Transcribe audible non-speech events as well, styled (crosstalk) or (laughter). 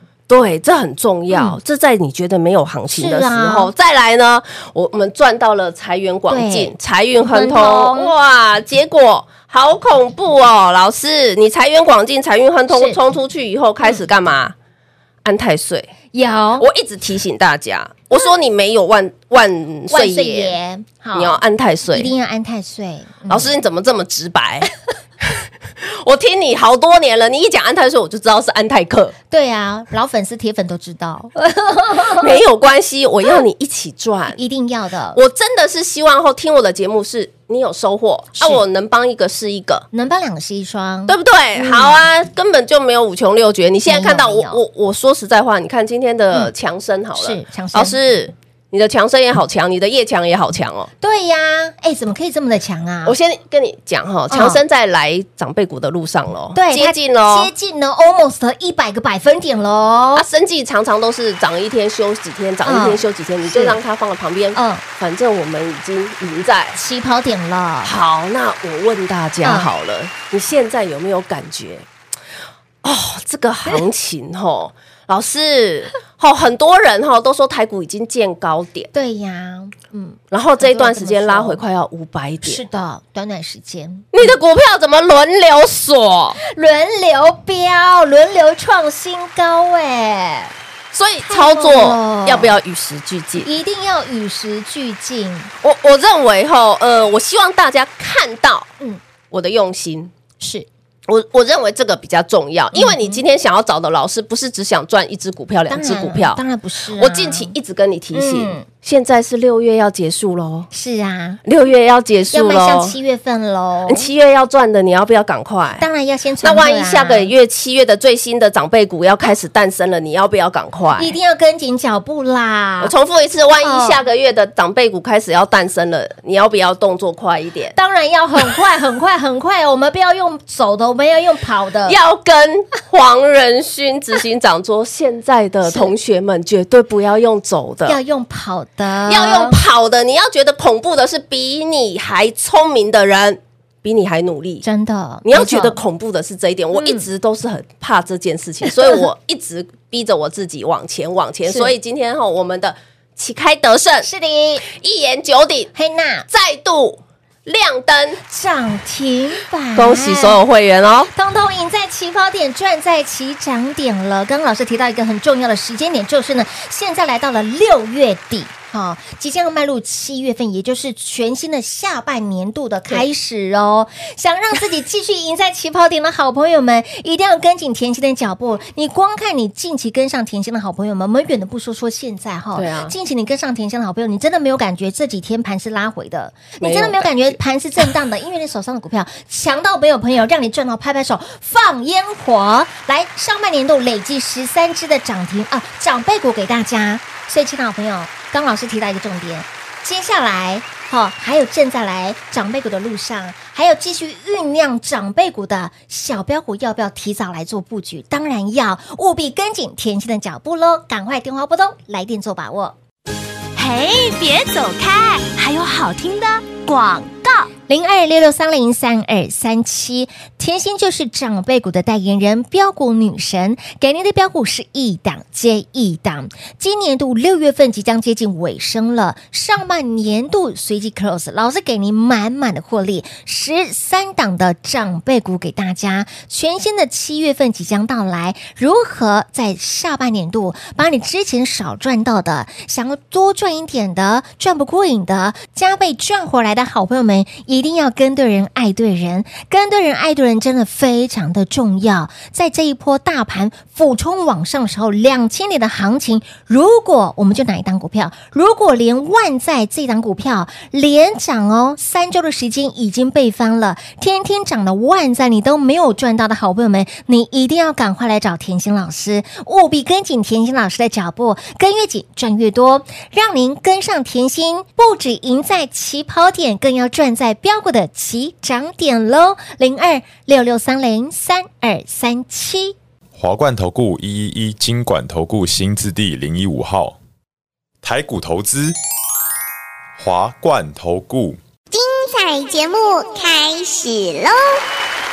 对，这很重要。这在你觉得没有行情的时嗯候，是啊再来呢，我我们赚到了财源广进对，财运亨通，亨通哇！结果好恐怖哦，老师，你财源广进，财运亨通是嗯冲出去以后，开始干嘛？安太岁。有我一直提醒大家，我说你没有万万岁万岁爷，爷，好，你要啊安太岁一，定要安太岁。嗯老师，你怎么这么直白？ (laughs) 我听你好多年了，你一讲安泰岁，我就知道是安泰 (laughs) 克。对啊，老粉丝、铁粉都知 (laughs) 道，没有关系，我要你一起 (laughs) 赚。一定要的。我真的是希望后听我的节目是你有收获，是嗯啊，我能帮一个是一个。能帮两个是一双，对不对？好啊，根本就没有五穷六绝。你现在看到没我有没，有我我说实在话，你看今天的嗯强生好了，是强生老师，你的强生也好强，你的夜强也好强哦。对呀，哎，怎么可以这么的强啊我？先跟你讲哈，嗯强生在来长辈股的路上喽，对，接它近哦喽接。近了，almost 一百个百分点喽啊，。生计常常都是涨一天休几天，涨一天嗯休几天，你就是让它放在旁边。嗯反正我们已经赢在起跑点了，好，那我问大家嗯好了，你现在有没有感觉？哦，这个行情吼， (laughs) 老师，吼，很多人吼都说台股已经见高点，对呀，嗯，然后这一段时间很多人这么拉说回快要五百是点，的，短短时间你的股票怎么轮流锁？轮流飙，轮流创新高，哎，所以操作了要不要与时俱进？一定要与时俱进，我我认为吼，呃，我希望大家看到嗯，我的用心。是嗯我我认为这个比较重要，因为你今天想要找的老师，不是只想赚一只股票、两只股票，当然不是啊，我近期一直跟你提醒，嗯现在是六月要结束喽，是啊，六月要结要束迈向喽，七月份喽你，七月要赚的，你要不要赶快？当然要先那存万着一啊下个月七月的最新的长辈股要开始诞生了，你要不要赶快？一定要跟紧脚步啦我，重复一次，万一下个月的长辈股开始要诞生了，你要不要动作快一点？当然要很快，很快，很快，哦 (laughs) 我们不要用走的，我们要用跑的，要跟黄仁勋执行长说，现在的同学们绝对不要用走的，要用跑的，要用跑的，你要觉得恐怖的是比你还聪明的人，比你还努力。真的，嗯你要没错觉得恐怖的是这一点，我一直都是很怕这件事情，所以 (laughs) 我一直逼着我自己往前往前。是所以今天哈，我们的旗开得胜，是的，一言九鼎，黑娜再度亮灯，涨停板，嗯恭喜所。有会员哦！通通赢在起跑点，赚在起涨点了。刚刚老师提到一个很重要的时间点，就是呢，现在来到了六月底。好、即将要迈入七月份，也就是全新的下半年度的开始哦。想让自己继续赢在起跑点的好朋友们，一定要跟紧甜心的脚步。你光看你近期跟上甜心的好朋友们，我们远的不说，说现在哈、对啊近期你跟上甜心的好朋友，你真的没有感觉这几天盘是拉回的，你真的没没有有感觉盘是震荡的，因为你手上的股票 (laughs) 强到没有朋友，让你赚到拍拍手，放烟火。来，上半年度累计十三只的涨停啊，长辈股给大家。所以，亲爱的朋友，刚老师提到一个重点，接下来。好、还有正在来长辈股的路上，还有继续酝酿长辈股的小标股，要不要提早来做布局？当然要，务必跟紧甜心的脚步喽！赶快电话拨通，来电做把握。嘿，别走开，还有好听的广告。零二六六三零三二三七，甜心就是长辈股的代言人，标股女神，给您的标股是一档接一档。今年度六月份即将接近尾声了，上半年度随即 close，老师给您满满的获利，十三档的长辈股给大家。全新的七月份即将到来，如何在下半年度把你之前少赚到的，想要多赚一点的，赚不过瘾的，加倍赚回来的好朋友们，一定要跟对人，爱对人，跟对人，爱对人真的非常的重要。在这一波大盘俯冲往上的时候，两千点的行情，如果我们就拿一档股票，如果连万载这档股票连涨哦，三周的时间已经被翻了，天天涨的万载你都没有赚到的好朋友们，你一定要赶快来找甜心老师，务必跟紧甜心老师的脚步，跟越紧赚越多，让您跟上甜心，不止赢在起跑点，更要赚在标股的起涨点喽！零二六六三零三二三七。华冠投顾一一一金管投顾新字第零一五号，台股投资，华冠投顾。精彩节目开始喽！